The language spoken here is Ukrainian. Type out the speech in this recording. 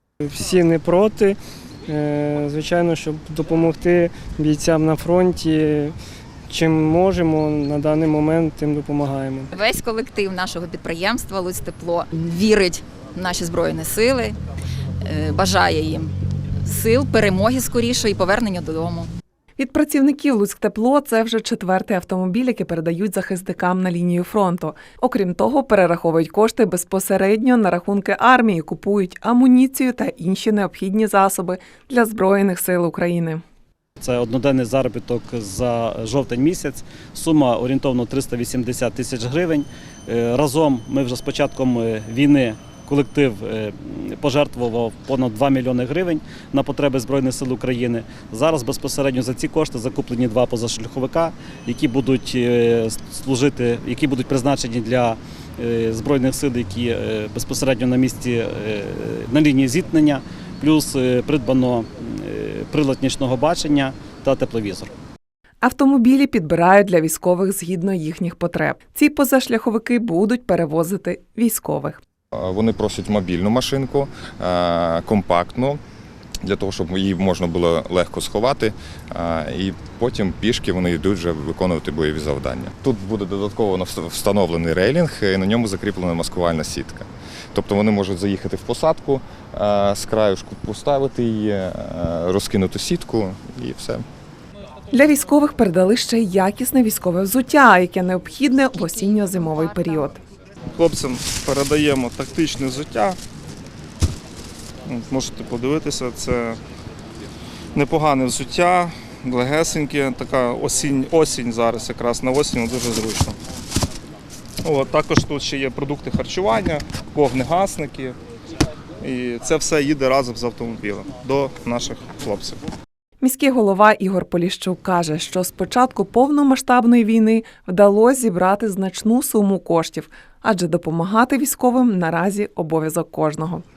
Всі не проти. Е, Звичайно, щоб допомогти бійцям на фронті. Чим можемо на даний момент, тим допомагаємо. Весь колектив нашого підприємства Луць Тепло вірить в наші збройні сили, е, бажає їм сил, перемоги скорішої і повернення додому. Від працівників Луцьктепло це вже четвертий автомобіль, який передають захисникам на лінію фронту. Окрім того, перераховують кошти безпосередньо на рахунки армії, купують амуніцію та інші необхідні засоби для збройних сил України. Це одноденний заробіток за жовтень місяць. Сума орієнтовно 380 тисяч гривень. Е, Разом ми вже з початком е, війни колектив е, пожертвував понад 2 мільйони гривень на потреби Збройних сил України. Зараз безпосередньо за ці кошти закуплені два позашляховика, які будуть е, служити, які будуть призначені для е, збройних сил, які безпосередньо на місці на лінії зіткнення. Плюс придбано прилад нічного бачення та тепловізор. Автомобілі підбирають для військових згідно їхніх потреб. Ці позашляховики будуть перевозити військових. Вони просять мобільну машинку, е, компактну, для того, щоб її можна було легко сховати. І потім пішки вони йдуть вже виконувати бойові завдання. Тут буде додатково встановлений рейлінг, і на ньому закріплена маскувальна сітка. Тобто вони можуть заїхати в посадку, е, з краюшку поставити її, е, розкинути сітку і все. Для військових передали ще й якісне військове взуття, яке необхідне в осінньо-зимовий період. Хлопцям передаємо тактичне взуття. Можете подивитися, це непогане взуття, легесеньке, така осінь, осінь зараз, якраз на осінь дуже зручно. От, також тут ще є продукти харчування, вогнегасники. І це все їде разом з автомобілем до наших хлопців. Міський голова Ігор Поліщук каже, що з початку повномасштабної війни вдалося зібрати значну суму коштів, адже допомагати військовим наразі обов'язок кожного.